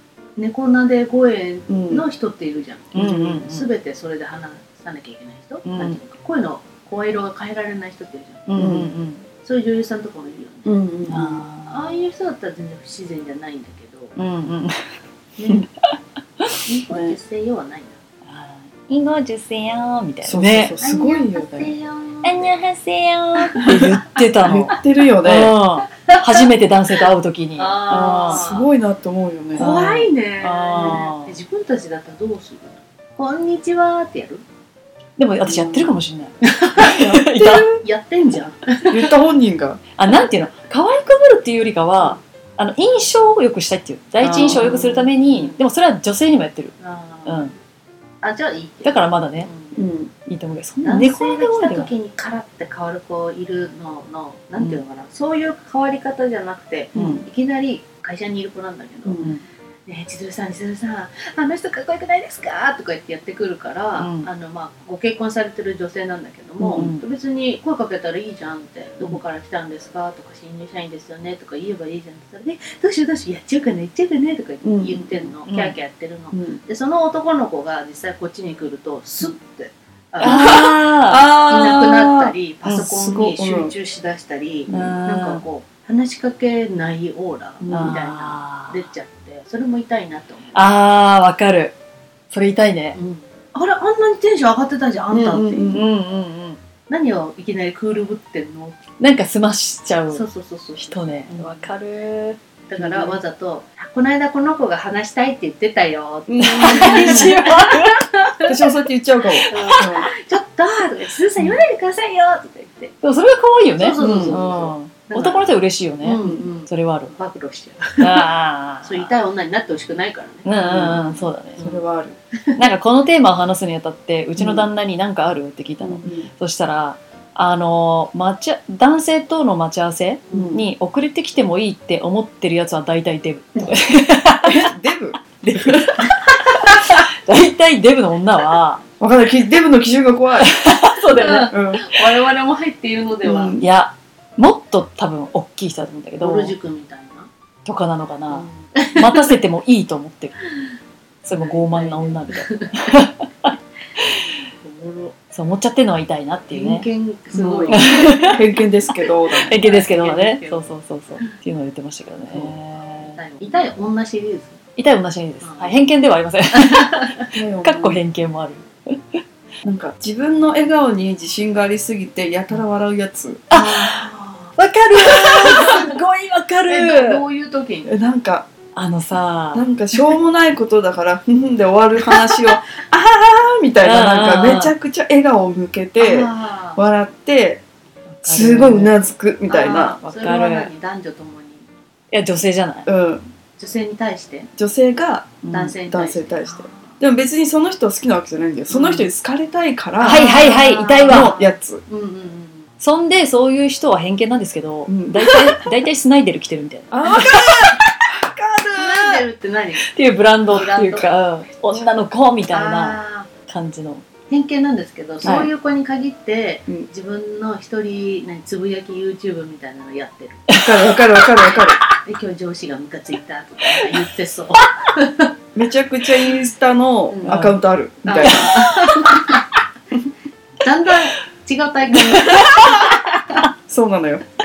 猫なで声うんの人っているじゃん、うんうんうん全てそれで話さなきゃいけない人、んなんていうのか声の声色が変えられない人っているじゃうんんうんうんそういう女優さんとかもいるよね、うんうんうんあああいう人だったら全然不自然じゃないんだけーうんうんどねいい声実践用はないんだあーインゴジュセヨーみたいなそうねそうそうすごいよねア ンニョンハセヨーって言ってた言のってるよねうん初めて男性と会う時にあーすごいなって思うよねあ怖いねあー自分たちだったらどうするこんにちはってやるうんでも私やってるかもしれ ないいやたやってんじゃん言った本人があなんていうの可愛くぶるっていうよりかはあの印象を良くしたいっていう第一印象を良くするためにあーでもそれは女性にもやってる、あうーん、あじゃあいいけどだからまだねうんんいいと思うけどそんな男猫の性が来声たでは時にカラッて変わる子いるののなんていうのかな、そういう変わり方じゃなくてうんいきなり会社にいる子なんだけど「うんねえ千鶴さん千鶴さんあの人かっこよくないですか?」とか言ってやってくるから、うんあのまあ、ご結婚されてる女性なんだけども、うん別に声かけたらいいじゃんって「どこから来たんですか?」とか「新入社員ですよね?」とか言えばいいじゃんって言ったら「ねどうしようどうしようやっちゃうかねやっちゃうかね」とかうん言ってんの、うんキャーキャーやってるの。うんでその男の子が実際こっちに来るとスッて。あのあいなくなったりりパソコンに集中しだしたり、うんなんかこう話しかけないオーラみたいなあ出ちゃってそれも痛いなと思う。あーわかるそれ痛いねうんあれあんなにテンション上がってたじゃんあんたって、うんうんうんうんうん何をいきなりクールぶってんの、なんか済ましちゃそううそうそうそう人ね うんわかるだからわざと「あこの間この子が話したいって言ってたよ」って一番私もそうやって言っちゃうか「もちょっと!」とか「鈴さん言わないでくださいよ」とか言って、でもそれが可愛いよねそうそうそうそううん男の人は嬉しいよね、うんうんそれはある暴露しちゃあうあそう痛い女になってほしくないからねうんうんうんそうだねそれはあるなんかこのテーマを話すにあたってうちの旦那に何かあるって聞いたの、うんそしたらあの待ち合男性との待ち合わせうんに遅れてきてもいいって思ってるやつは大体デブ、えデブデブ大体デブの女はわかんないきデブの基準が怖い、そうだよねうん、我々も入っているのでは、うんいやもっと多分大きい人だと思うんだけぼどる塾みたいな、とかなのかな、うん待たせてもいいと思ってるそれも傲慢な女みたいなおもろそう思っちゃってるのは痛いなっていうね偏見すごい、うん偏見ですけどだね偏見ですけど偏見ねですけそうどそうそうそうっていうのを言ってましたけどそうね痛い女シリーズ痛いも同じです、うんはい、偏見ではありません かっこね偏見もあるなんか自分の笑顔に自信がありすぎてやたら笑うやつあわかるすごいわかえどういう時にえなんかあのさなんかしょうもないことだからふんふんで終わる話をあははみたいななんあーかめちゃくちゃ笑顔を向けてあー笑ってすごいうなずくみたいな、あーわかるそれは何男女ともにいや女性じゃない、うん、女性に対して女性がうん男性に対男し性てに対してでも別にその人は好きなわけじゃないんだよその人に好かれたいからはいはいはい痛いわのやつ、うんうんうんそんでそういう人は偏見なんですけどうん大体 大体スナイデル着てるみたいな あわかるわ悩んかでるるって何みっていうブランドっていうかうん女の子みたいなな感じの偏見なんですけど、そういう子に限って、うん自分の一人何つぶやき YouTube みたいなのやってるわかるわかるわかるわかるで今日上司がムカついたとか言ってそうめちゃくちゃインスタのアカウントある みたいな、 だんだん違う体験にそうなのよ